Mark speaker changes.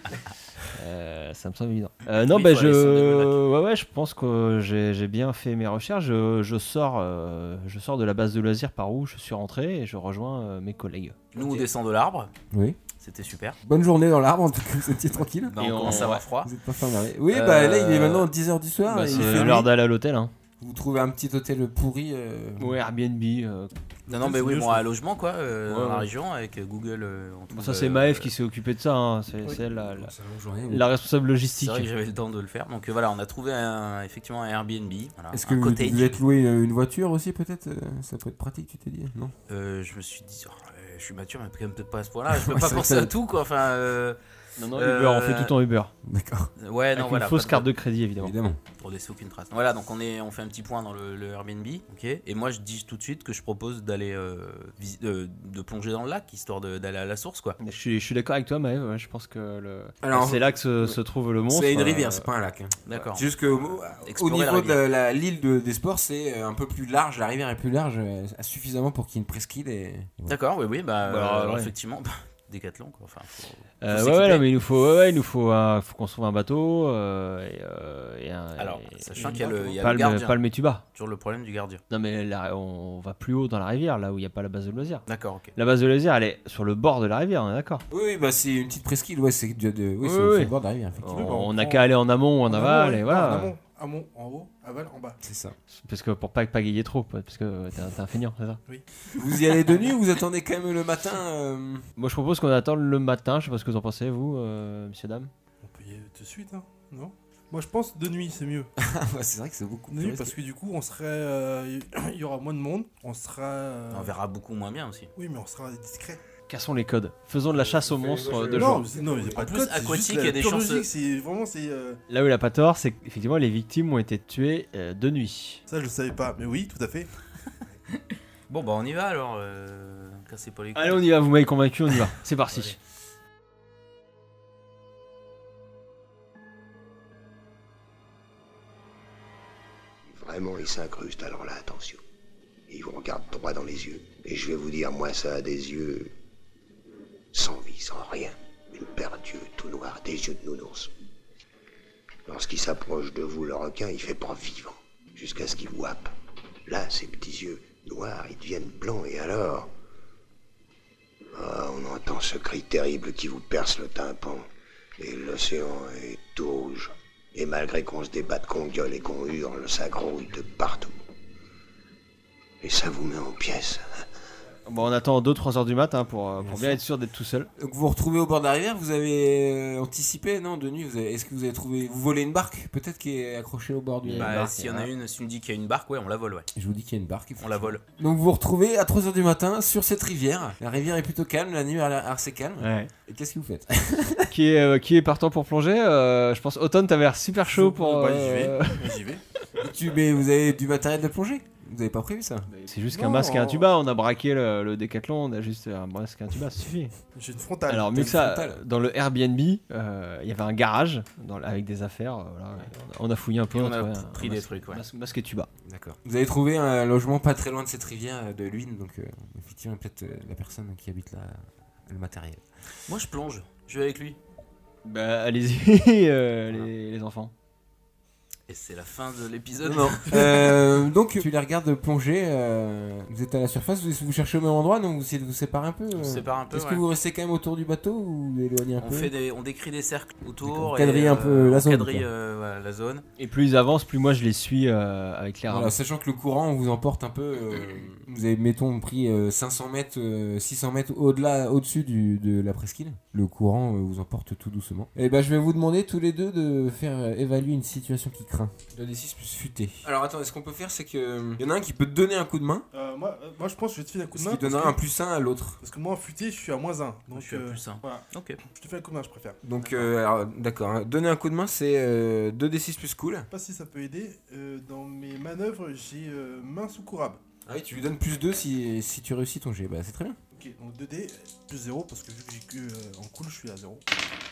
Speaker 1: Euh, ça me semble évident. Euh, non,
Speaker 2: Oui,
Speaker 1: ben
Speaker 2: faut aller sur des
Speaker 1: je, ouais, ouais, je pense que j'ai j'ai bien fait mes recherches. Je, je sors, euh, je sors de la base de loisirs par où je suis rentré et je rejoins euh, mes collègues.
Speaker 2: Nous on descend de l'arbre,
Speaker 3: Oui.
Speaker 2: c'était super.
Speaker 3: Bonne journée dans l'arbre, en tout cas, vous étiez tranquille.
Speaker 2: Bah,
Speaker 1: Et
Speaker 2: on,
Speaker 1: on-
Speaker 2: commence à avoir froid.
Speaker 3: Vous êtes pas fermé. Oui,
Speaker 2: Euh,
Speaker 3: bah là, il est maintenant 10h du soir.
Speaker 1: Bah,
Speaker 3: il
Speaker 1: C'est
Speaker 3: fait
Speaker 1: l'heure
Speaker 3: nuit.
Speaker 1: d'aller à l'hôtel. Hein.
Speaker 3: Vous trouvez un petit hôtel pourri. euh,
Speaker 1: Ouais, Airbnb. euh,
Speaker 2: Non, non, mais
Speaker 3: c'est
Speaker 2: oui,
Speaker 3: mieux,
Speaker 2: bon,
Speaker 3: je
Speaker 2: un logement quoi, euh,
Speaker 1: Ouais,
Speaker 2: dans la
Speaker 1: ouais.
Speaker 2: région avec euh, Google. euh, on trouve,
Speaker 1: ça, c'est
Speaker 2: euh,
Speaker 1: Maëf qui s'est occupé de ça. hein. C'est c'est elle, la, la-
Speaker 3: C'est une longue journée, oui.
Speaker 1: la responsable
Speaker 2: C'est
Speaker 1: logistique.
Speaker 2: vrai que j'avais le temps de le faire. Donc euh, voilà, on a trouvé un- effectivement un Airbnb. voilà,
Speaker 3: Est-ce
Speaker 2: un
Speaker 3: que vous
Speaker 2: cottage.
Speaker 3: vous êtes loué euh, une, une voiture aussi, peut-être euh, Ça peut être pratique, tu t'es dit Non
Speaker 2: Euh, je me suis dit, oh, euh, je suis mature, mais quand même peut-être pas à ce point-là. Je peux
Speaker 3: Ouais,
Speaker 2: pas
Speaker 3: c'est
Speaker 2: penser
Speaker 3: vrai.
Speaker 2: à tout quoi. Enfin, euh,
Speaker 1: Non, non,
Speaker 2: Euh,
Speaker 1: Uber, on fait tout en Uber.
Speaker 3: D'accord,
Speaker 2: ouais, non,
Speaker 1: Avec
Speaker 2: voilà.
Speaker 1: une fausse
Speaker 2: pas de-
Speaker 1: carte de crédit, évidemment.
Speaker 3: évidemment.
Speaker 2: pour laisser aucune trace. Voilà, donc on, est, on fait un petit point dans le, le Airbnb, ok Et moi, je dis tout de suite que je propose d'aller euh, visi- euh, de plonger dans le lac, histoire de- d'aller à la source, quoi.
Speaker 1: Je suis, je suis d'accord avec toi, Maëv. ouais, je pense que le...
Speaker 3: Alors,
Speaker 1: c'est là que se,
Speaker 3: ouais.
Speaker 1: se trouve le monstre.
Speaker 3: C'est une
Speaker 1: euh,
Speaker 3: rivière, c'est pas un lac. hein.
Speaker 2: D'accord.
Speaker 3: C'est Juste qu'au au
Speaker 2: Explorer la
Speaker 3: niveau de
Speaker 2: rivière.
Speaker 3: la- l'île de- des sports, c'est euh, un peu plus large. La rivière est plus large, euh, suffisamment pour qu'il y ait une presqu'île. Et...
Speaker 2: D'accord, oui, oui, bah,
Speaker 1: Bah,
Speaker 2: euh, alors
Speaker 1: ouais.
Speaker 2: effectivement, décathlon, quoi. Enfin, faut-
Speaker 1: Euh,
Speaker 2: faut
Speaker 1: ouais, ouais,
Speaker 2: s'équiper.
Speaker 1: non, mais il nous faut, ouais, ouais, il nous faut, un- faut qu'on se trouve un bateau euh, et, euh, et un.
Speaker 2: Alors,
Speaker 1: et-
Speaker 2: sachant qu'il y a le, il y a le
Speaker 1: Palme,
Speaker 2: gardien,
Speaker 1: Palme et Tuba.
Speaker 2: toujours le problème du gardien.
Speaker 1: Non, mais là, on va plus haut dans la rivière, là où il n'y a pas la base de loisirs.
Speaker 2: D'accord, ok.
Speaker 1: La base de loisirs, elle est sur le bord de la rivière, on est d'accord.
Speaker 3: Oui, oui, bah, c'est une petite presqu'île. Ouais, c'est de, de- oui,
Speaker 1: Oui,
Speaker 3: c'est au-
Speaker 1: oui. Oh.
Speaker 3: c'est au bord de la rivière, effectivement.
Speaker 4: veux, bah,
Speaker 1: On
Speaker 4: on
Speaker 1: n'a
Speaker 4: prend-
Speaker 1: qu'à aller en amont, en aval,
Speaker 4: amont,
Speaker 1: et
Speaker 4: en
Speaker 1: voilà.
Speaker 4: amont, amont, en haut, aval, en bas.
Speaker 3: C'est ça.
Speaker 1: Parce que pour pas pagayer trop, parce que t'es un, t'es un feignant, c'est ça.
Speaker 3: Vous y allez de nuit ou vous attendez quand même le matin euh,
Speaker 1: Moi, je propose qu'on attende le matin. Je sais pas ce que vous en pensez, vous, euh, messieurs dames.
Speaker 4: On peut y aller tout de suite, hein Non Moi, je pense de nuit, c'est mieux.
Speaker 3: Ah, bah, C'est vrai que c'est beaucoup
Speaker 4: De
Speaker 3: plus
Speaker 4: nuit,
Speaker 3: risqué.
Speaker 4: parce que du coup, on serait. euh, Il y aura moins de monde. On sera. euh,
Speaker 2: On verra beaucoup moins bien aussi.
Speaker 4: Oui, mais on sera discret.
Speaker 1: Cassons les codes. Faisons de la chasse aux monstres de
Speaker 4: non,
Speaker 1: jour.
Speaker 4: c'est- non, il n'y a pas de
Speaker 2: plus,
Speaker 4: code, c'est juste
Speaker 2: aquatique,
Speaker 4: la
Speaker 2: il y a des
Speaker 4: pure
Speaker 2: chances-
Speaker 4: logique, C'est vraiment, c'est. euh,
Speaker 1: Là où il a pas tort, c'est qu'effectivement, les victimes ont été tuées euh, de nuit.
Speaker 4: Ça, je le savais pas. Mais oui, tout à fait.
Speaker 2: Bon, bah, on y va alors. Euh... Cassez pas les couilles.
Speaker 1: Allez, on y va, vous m'avez convaincu, on y va. C'est parti.
Speaker 2: Allez.
Speaker 5: Vraiment, ils s'incrustent, alors là, attention. Ils vous regardent droit dans les yeux. Et je vais vous dire, moi, ça a des yeux. sans vie, sans rien. Une paire d'yeux tout noirs, des yeux de nounours. Lorsqu'il s'approche de vous, le requin, il fait pas vivant, jusqu'à ce qu'il vous happe. Là, ses petits yeux noirs, ils deviennent blancs, et alors. Ah, on entend ce cri terrible qui vous perce le tympan. Et l'océan est tout rouge. Et malgré qu'on se débatte, qu'on gueule et qu'on hurle, ça grouille de partout. Et ça vous met en pièces.
Speaker 1: Bon, on attend 2-3 heures du matin pour, euh, pour bien être sûr d'être tout seul.
Speaker 3: Donc vous vous retrouvez au bord de la rivière, vous avez euh, anticipé, non, de nuit, vous avez- est-ce que vous avez trouvé, vous volez une barque, peut-être qui est accrochée au bord du.
Speaker 2: Bah,
Speaker 3: barque,
Speaker 2: s'il y en a
Speaker 3: voilà.
Speaker 2: une, si tu me dis qu'il y a une barque, ouais, on la vole, ouais.
Speaker 3: Je vous dis qu'il y a une barque.
Speaker 2: On la vole.
Speaker 3: Donc vous vous retrouvez à 3h du matin sur cette rivière. La rivière est plutôt calme, la nuit elle est assez calme.
Speaker 1: Ouais.
Speaker 3: Et qu'est-ce que vous faites
Speaker 1: qui, est, euh, qui est partant pour plonger euh, Je pense, Automne, t'avais l'air super chaud pour.
Speaker 4: Bah, j'y vais.
Speaker 1: euh,
Speaker 4: J'y vais.
Speaker 3: Tu, mais vous avez du matériel de plongée Vous avez pas prévu ça
Speaker 1: C'est juste qu'un masque et un tuba, on a braqué le, le décathlon, on a juste un masque et un tuba, ça suffit.
Speaker 4: J'ai une frontale.
Speaker 1: Alors, mieux
Speaker 3: t'as
Speaker 1: que
Speaker 3: une
Speaker 1: ça,
Speaker 3: frontale.
Speaker 1: dans le Airbnb, euh, il y avait un garage dans le- avec des affaires. euh, voilà, on a fouillé un peu.
Speaker 2: Et on a
Speaker 1: trouvé
Speaker 2: pris
Speaker 1: un
Speaker 2: des
Speaker 1: masque-
Speaker 2: trucs, ouais.
Speaker 1: masque- Masque et tuba.
Speaker 3: D'accord. Vous avez trouvé un logement pas très loin de cette rivière euh, de Luynes, donc euh, effectivement, peut-être euh, la personne qui habite là a le matériel.
Speaker 2: Moi, je plonge. Je vais avec lui.
Speaker 1: Bah, allez-y, euh, les, les enfants.
Speaker 2: Et c'est la fin de l'épisode.
Speaker 3: Euh, donc, tu les regardes plonger, euh, vous êtes à la surface, vous, vous cherchez au même endroit, donc vous essayez de vous séparer un peu euh.
Speaker 2: On se sépare un peu.
Speaker 3: Est-ce
Speaker 2: ouais.
Speaker 3: que vous restez quand même autour du bateau ou vous éloignez un
Speaker 2: on,
Speaker 3: peu
Speaker 2: fait des, on décrit des cercles
Speaker 3: D'accord.
Speaker 2: autour.
Speaker 3: Quadriller un peu la
Speaker 2: on
Speaker 3: zone,
Speaker 2: quadrille,
Speaker 3: quoi.
Speaker 2: euh, voilà, la zone.
Speaker 1: Et plus ils avancent, plus moi je les suis euh, avec les rames.
Speaker 3: Voilà, sachant que le courant vous emporte un peu, euh, vous avez, mettons, pris euh, 500 mètres, euh, 600 mètres au-delà, au-dessus du- de la presqu'île. Le courant euh, vous emporte tout doucement. Et ben, je vais vous demander tous les deux de faire euh, évaluer une situation qui craint. Le D6 plus futé. Alors attends, ce qu'on peut faire, c'est que il y en a un qui peut te donner un coup de main,
Speaker 4: Euh, moi, euh, moi, je pense que je vais te filer un coup de
Speaker 3: ce
Speaker 4: main.
Speaker 3: qui
Speaker 4: parce
Speaker 3: donnera
Speaker 4: que-
Speaker 3: un plus 1 à l'autre.
Speaker 4: Parce que moi, en futé, je suis à moins 1. Donc,
Speaker 2: je suis à
Speaker 4: euh,
Speaker 2: plus un.
Speaker 4: Voilà.
Speaker 2: Ok.
Speaker 4: Je te fais un coup de main, je préfère.
Speaker 3: Donc, euh, alors, d'accord, hein. donner un coup de main, c'est euh, 2D6 plus cool.
Speaker 4: Je sais pas si ça peut aider. Euh, dans mes manœuvres, j'ai euh, main soucourable.
Speaker 3: Ah oui, tu lui donnes plus 2 si, si tu réussis ton jet. Bah, c'est très bien.
Speaker 4: Ok, donc 2D plus 0 parce que vu que j'ai que euh, en cool, je suis à 0.